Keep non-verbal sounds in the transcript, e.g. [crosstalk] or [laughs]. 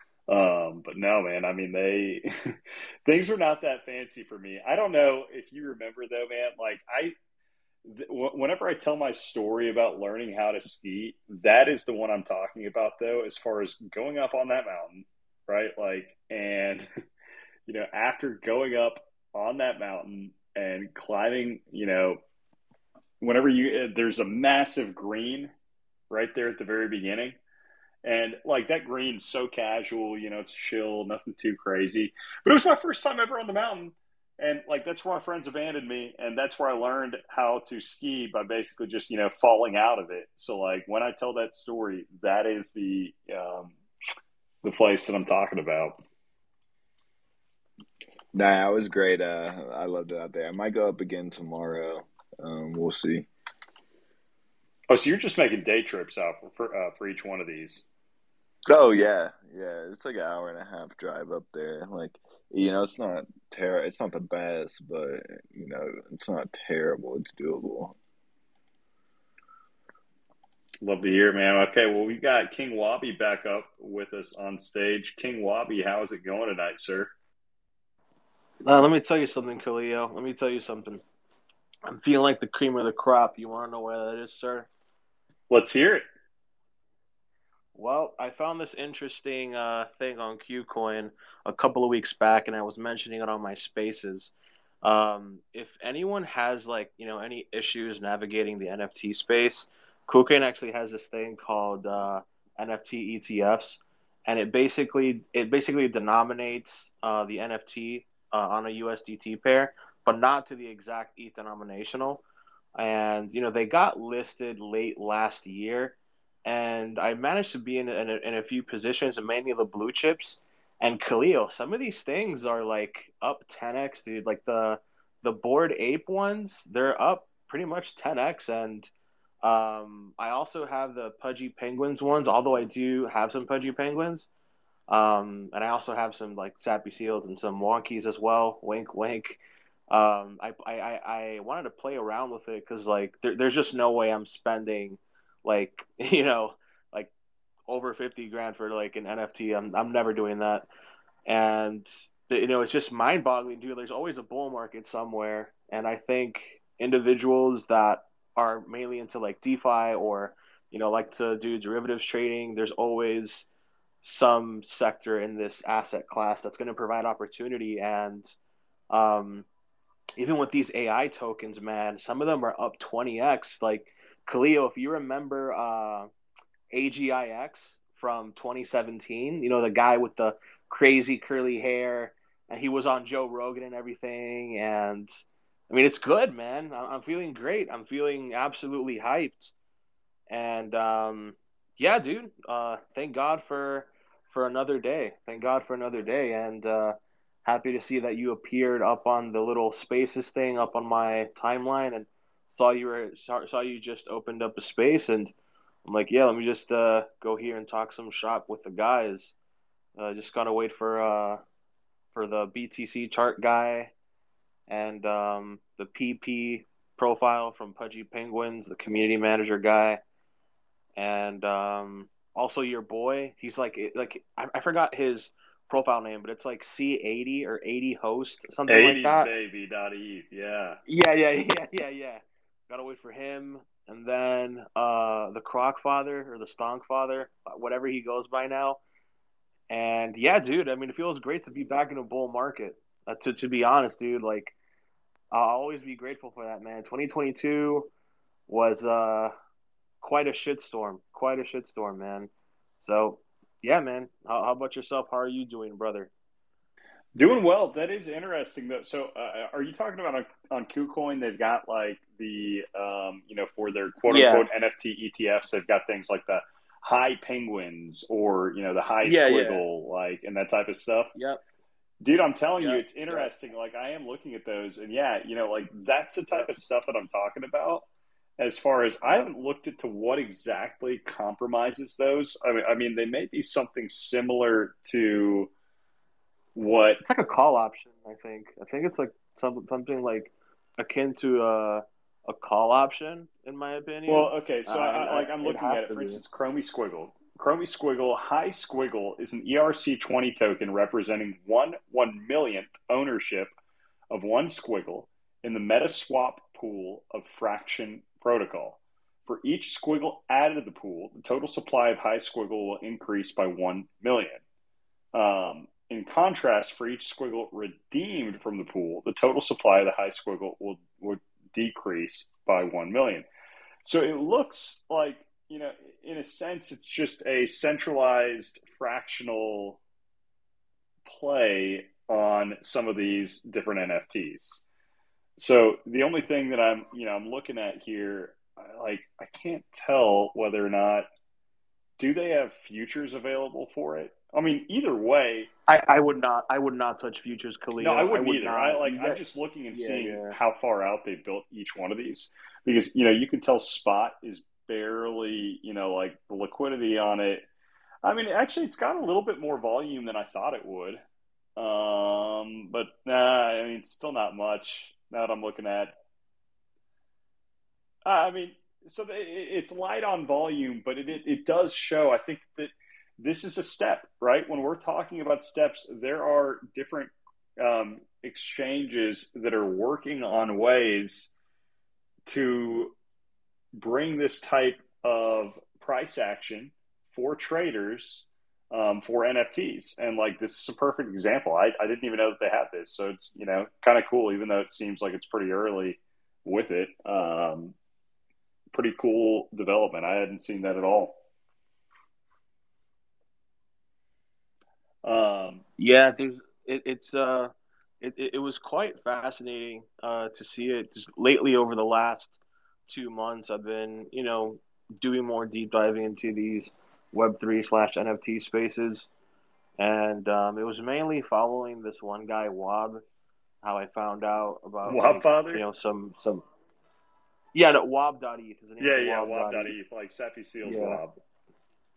Um, but no, man, I mean, they [laughs] things were not that fancy for me. I don't know if you remember though, man. Like I, th- whenever I tell my story about learning how to ski, that is the one I'm talking about though, as far as going up on that mountain, right? Like, and [laughs] you know, after going up on that mountain and climbing, you know, whenever you there's a massive green right there at the very beginning and like that green's so casual, you know, it's chill, nothing too crazy. But it was my first time ever on the mountain. And like that's where my friends abandoned me, and that's where I learned how to ski by basically just you know falling out of it. So like when I tell that story, that is the um, the place that I'm talking about. Nah, it was great. Uh, I loved it out there. I might go up again tomorrow. Um, we'll see. Oh, so you're just making day trips out for for, uh, for each one of these? Oh yeah, yeah. It's like an hour and a half drive up there. Like you know, it's not ter- It's not the best, but you know, it's not terrible. It's doable. Love to hear it, man. Okay, well, we got King Wabi back up with us on stage. King Wabi, how is it going tonight, sir? Uh, let me tell you something, Khalil. Let me tell you something. I'm feeling like the cream of the crop. You want to know where that is, sir? Let's hear it. Well, I found this interesting uh, thing on KuCoin a couple of weeks back, and I was mentioning it on my spaces. Um, if anyone has like you know any issues navigating the NFT space, KuCoin actually has this thing called uh, NFT ETFs, and it basically it basically denominates uh, the NFT uh, on a USDT pair. but not to the exact ETH denominational. And you know they got listed late last year, and I managed to be in in a, in a few positions, and mainly the blue chips. And Khalil, some of these things are like up 10x, dude. Like the the Bored Ape ones, they're up pretty much 10x, and um, I also have the Pudgy Penguins ones, although I do have some Pudgy Penguins. Um, and I also have some like Sappy Seals and some Wonkies as well. Wink, wink. Um, I, I, I wanted to play around with it because like there, there's just no way I'm spending like [laughs] you know like over 50 grand for like an NFT. I'm I'm never doing that. And you know it's just mind boggling, dude. There's always a bull market somewhere, and I think individuals that are mainly into like DeFi or you know like to do derivatives trading, there's always some sector in this asset class that's going to provide opportunity and um, even with these AI tokens, man, some of them are up 20x. Like Khalil, if you remember uh, AGIX from 2017, you know, the guy with the crazy curly hair, and he was on Joe Rogan and everything. And I mean, it's good, man. I'm feeling great. I'm feeling absolutely hyped. And um, yeah, dude, uh, thank God for for another day. Thank God for another day. And uh, happy to see that you appeared up on the little spaces thing up on my timeline and saw you were saw, you just opened up a space and I'm like, yeah, let me just uh, go here and talk some shop with the guys. Uh, just gotta wait for uh, for the BTC chart guy and um, the PP profile from Pudgy Penguins, the community manager guy, and um, also your boy. He's like like I, I forgot his profile name, but it's like C80 or 80 host, something 80s like that. baby dot eve, yeah. Yeah, yeah, [laughs] yeah, yeah, yeah. Gotta wait for him, and then uh, the Croc Father or the Stonk Father, uh, whatever he goes by now. And yeah, dude, I mean, it feels great to be back in a bull market. Uh, to to be honest, dude, like I'll always be grateful for that, man. 2022 was uh quite a shitstorm, quite a shitstorm, man. So yeah, man. How, how, about yourself? How are you doing, brother? Doing well. That is interesting, though. So, uh, are you talking about on, on KuCoin? They've got like the, um, you know, for their quote unquote yeah. NFT ETFs, they've got things like the high penguins or you know the high yeah, squiggle, yeah. like and that type of stuff. Yep. Dude, I'm telling yep. you, it's interesting. Yep. Like I am looking at those, and yeah, you know, like that's the type of stuff that I'm talking about as far as I haven't looked into what exactly compromises those. I mean, I mean, they may be something similar to what it's like a call option. I think. I think it's like some, something like akin to a a call option, in my opinion. Well, okay, so uh, I, like I'm looking at it. For be. instance, Chromie Squiggle. Chromie Squiggle High Squiggle is an ERC20 token representing one one millionth ownership of one squiggle in the MetaSwap pool of fraction protocol. For each squiggle added to the pool, the total supply of high squiggle will increase by 1 million. Um, in contrast, for each squiggle redeemed from the pool, the total supply of the high squiggle will, will decrease by 1 million. So it looks like, you know, in a sense, it's just a centralized fractional play on some of these different NFTs. So the only thing that I'm, you know, I'm looking at here, like I can't tell whether or not do they have futures available for it. I mean, either way, I, I would not. I would not touch futures, Khalil. No, I wouldn't I would either. Not. I like. I'm just looking and yeah, seeing yeah. how far out they built each one of these because you know you can tell spot is barely you know like the liquidity on it. I mean, actually, it's got a little bit more volume than I thought it would. Um, but nah, I mean, it's still not much now that I'm looking at. Uh, I mean, so it's light on volume, but it, it, it does show. I think that this is a step, right? When we're talking about steps, there are different um, exchanges that are working on ways to bring this type of price action for traders um, for NFTs. And like this is a perfect example. I, I didn't even know that they had this. So it's, you know, kind of cool, even though it seems like it's pretty early with it. Um, pretty cool development. I hadn't seen that at all. Um, yeah, there's it, it's uh it, it, was quite fascinating uh, to see it. Just lately, over the last two months, I've been, you know, doing more deep diving into these Web three slash NFT spaces, and um, it was mainly following this one guy Wob. How I found out about Wob like, you know, some some. Yeah, no, Wob.eth is the name. yeah, yeah, Wob.eth. Like Sappy Seals Yeah. Wob.